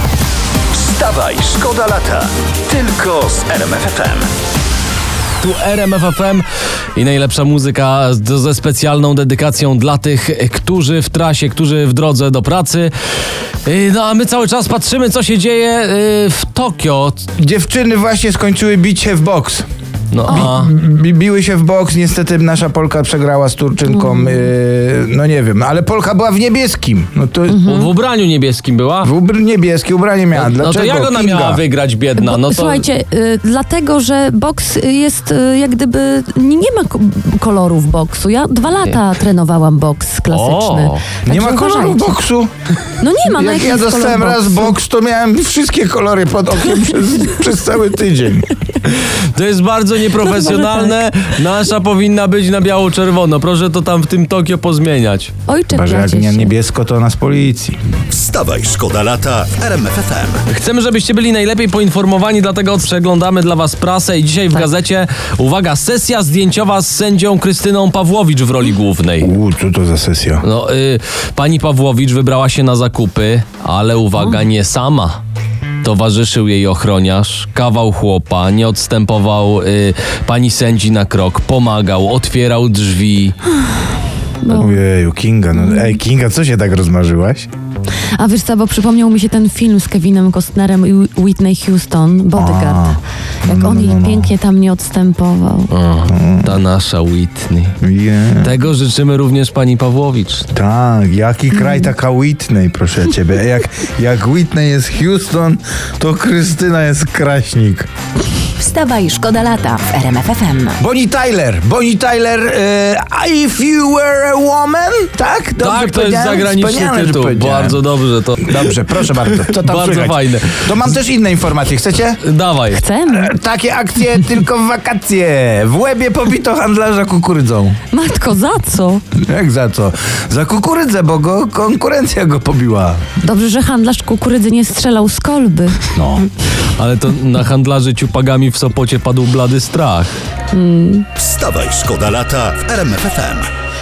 Wstawaj, szkoda lata. Tylko z RMFFM. Tu RMF FM i najlepsza muzyka z- ze specjalną dedykacją dla tych, którzy w trasie, którzy w drodze do pracy. Yy, No a my cały czas patrzymy, co się dzieje yy, w Tokio. Dziewczyny właśnie skończyły bić się w boks. No, a, Bi biły się w boks, niestety nasza Polka przegrała z Turczynką, Mhm. yy, no nie wiem, ale Polka była w niebieskim. No to w ubraniu niebieskim była. w ubr niebieskie ubranie miała. No Dlaczego? to jak ona Kinga? miała wygrać, biedna? Bo- No to... Słuchajcie, y, dlatego, że boks y, jest y, jak gdyby. Nie nie ma ko- kolorów boksu. Ja dwa lata trenowałam boks klasyczny. O, Nie Także ma koloru uważajcie. boksu. No nie ma, no Jak jaki ja jest dostałem kolor raz boksu? boks, to miałem wszystkie kolory pod okiem przez, przez cały tydzień. To jest bardzo nieprofesjonalne. Nasza powinna być na biało-czerwono. Proszę to tam w tym Tokio pozmieniać. Oj, Boże, jak czepiacie nie się. niebiesko, to ona z policji. Wstawaj, szkoda lata w RMFFM. Chcemy, żebyście byli najlepiej poinformowani, dlatego przeglądamy dla Was prasę i dzisiaj w Tak. gazecie, uwaga, sesja zdjęciowa z sędzią Krystyną Pawłowicz w roli głównej. U, co to za sesja? No, y, pani Pawłowicz wybrała się na zakupy, ale uwaga, nie sama. Towarzyszył jej ochroniarz, kawał chłopa, nie odstępował y, pani sędzi na krok, pomagał, otwierał drzwi. Ojeju, Kinga, no ej, Kinga, co się tak rozmarzyłaś? A wiesz co, bo przypomniał mi się ten film z Kevinem Costnerem i Whi- Whitney Houston, Bodyguard. no, Jak on jej pięknie tam nie odstępował. O, ta nasza Whitney. Yeah. Tego życzymy również pani Pawłowicz. Tak, jaki kraj taka Whitney, proszę ciebie. Jak, jak Whitney jest Houston, to Krystyna jest Kraśnik. Wstawaj, szkoda lata w RMF FM. Bonnie Tyler, Bonnie Tyler, e, If You Were a Woman, tak? Dobrze tak, to jest powiedziałem? zagraniczny Wspaniale, że tytuł. powiedziałem. Bardzo dobrze to. Dobrze, proszę bardzo. Co tam Bardzo słychać? fajne. To mam też inne informacje, chcecie? E, Dawaj. Chcemy. Takie akcje tylko w wakacje. W łebie pobito handlarza kukurydzą. Matko, za co? Jak za co? Za kukurydzę, bo go konkurencja go pobiła. Dobrze, że handlarz kukurydzy nie strzelał z kolby. No. Ale to na handlarzy ciupagami w Sopocie padł blady strach. Wstawaj, szkoda lata w RMFFM.